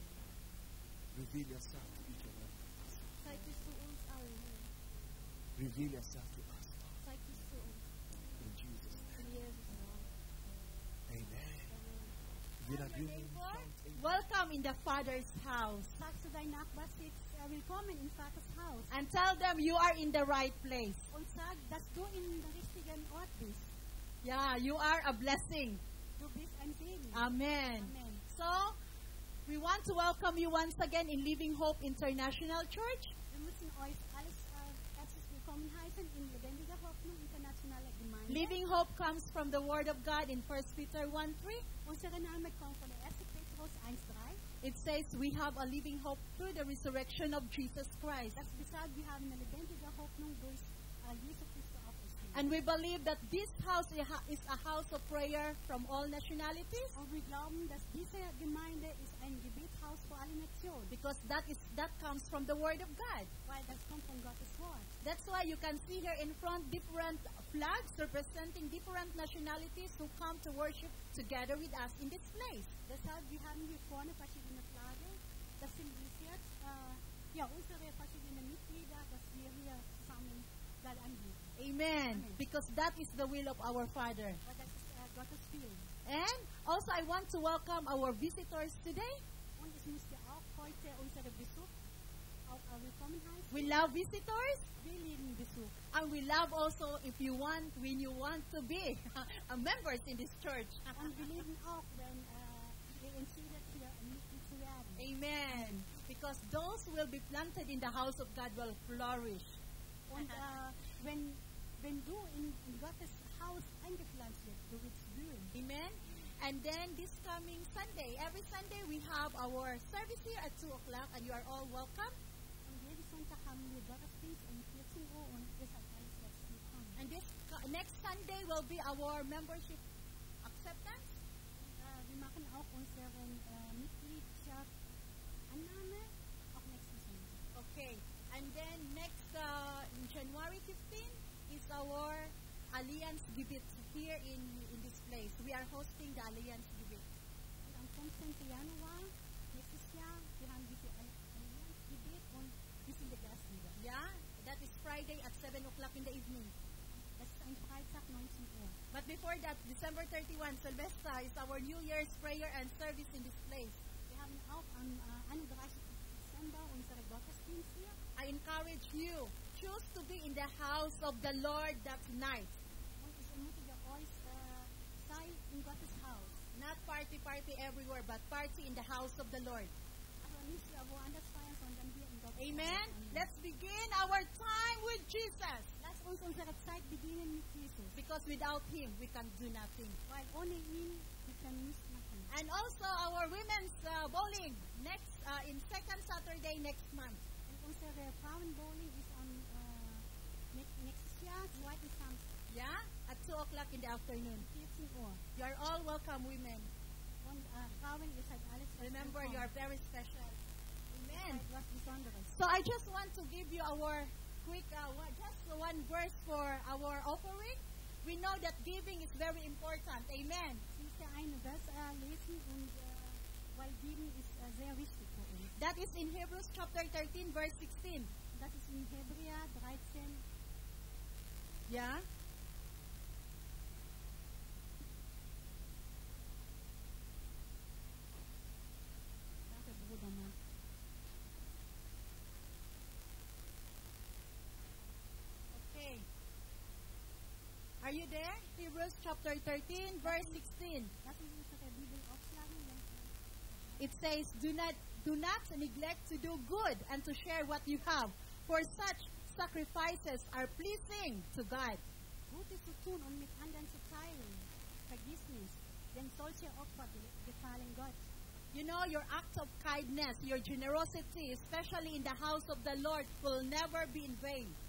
Reveal yourself to each and every person. Zeig dich zu uns allen, Herr. Reveal yourself to us. Zeig dich zu uns. In Jesus' name. In Jesus' Namen. Amen. Amen. Wieder giving. Welcome in the Father's house. Sag zu deinen Nachbarn, äh, willkommen in Vaters Haus. And tell them you are in the right place. Und sag, dass du in der richtigen Ort bist. Yeah, you are a blessing. Du bist ein Segen. Amen. Amen. So, we want to welcome you once again in Living Hope International Church. Wir müssen euch alles herzlich willkommen heißen in Lebendiger Hoffnung Internationale Gemeinde. Living Hope comes from the Word of God in 1 Peter 1 3. Unser Name kommt von der 1. Petrus 1,3. It says we have a living hope through the resurrection of Jesus Christ. And we believe that this house is a house of prayer from all nationalities Und wir glauben, dass diese Gemeinde ist ein Gebetshaus für alle Nationen. because that is that comes from the Word of God. Weil das kommt von Gottes Wort. That's why you can see here in front different flags representing different nationalities who come to worship together with us in this place. Deshalb, wir haben hier vorne verschiedene Flaggen. Das symbolisiert äh, eh, ja, unsere verschiedenen Mitglieder, dass wir hier zusammen Gott anbieten. Amen. Because that is the will of our Father. Weil das ist uh, Gottes Willen. And also I want to welcome our visitors today. Und ich möchte auch heute unsere Besuch auch willkommen heißen. We love visitors Wir lieben Besuch. and we love also if you want when you want to be a members in this church. Und wir lieben auch, wenn ihr entschieden hier ein Mitglied zu werden. Amen. Because those who will be planted in the house of God will flourish. Und äh, uh, wenn, wenn du in, in Gottes Haus eingepflanzt wirst, du wirst blühen. Amen. And then this coming Sunday, every Sunday we have our service here at 2 o'clock and you are all welcome. Und jeden Sonntag haben wir Gottesdienst 14 Uhr und ihr seid alles herzlich willkommen. And this next Sunday will be our membership acceptance. Wir machen auch unseren äh, Mitgliedschaft Annahme auch nächsten Sonntag. Okay. And then next uh, in January 15 is our Alliance Gibit here in, in this place. We are hosting the Alliance. Und am 15. Januar nächstes Jahr, wir haben diese Allianzgebet und wir sind der Gastgeber. Yeah, that is Friday at 7 o'clock in the evening. Ist ein Freitag, 19 Uhr. But before that, December 31, Silvester is our New Year's prayer and service in this place. Auch am äh, 31. Dezember unsere Gottesdienst hier. I encourage you, choose to be in the house of the Lord that night. Not party, party everywhere, but party in the house of the Lord. Also Amen. Let's begin our time with Jesus. Because without Him, we can do nothing. Weil ohne ihn, wir können nichts machen. And also our women's uh, bowling next uh, in second Saturday next month. Und unsere Frauenbowling ist am äh, näch- nächstes Jahr, Yeah, at two o'clock in the afternoon. 14 Uhr. You are all welcome, women. Und Frauen, ihr seid alles Remember, you are very special. Amen. Seid was Besonderes. So I just want to give you our quick, uh, just one verse for our offering. We know that giving is very important. Amen. Ich möchte einen Vers lesen und weil Geben ist sehr wichtig für uns. That is in Hebrews chapter 13, verse 16. That is in Hebräer 13, Yeah. Okay. Are you there? Hebrews chapter 13, verse 16. Lass uns unsere Bibel aufschlagen. wenn- It says, Do not do not neglect to do good and to share what you have, for such sacrifices are pleasing to God. Gutes zu tun und mit anderen zu teilen. Vergiss nicht, denn solche Opfer gefallen Gott. You know, your act of kindness, your generosity, especially in the house of the Lord, will never be in vain.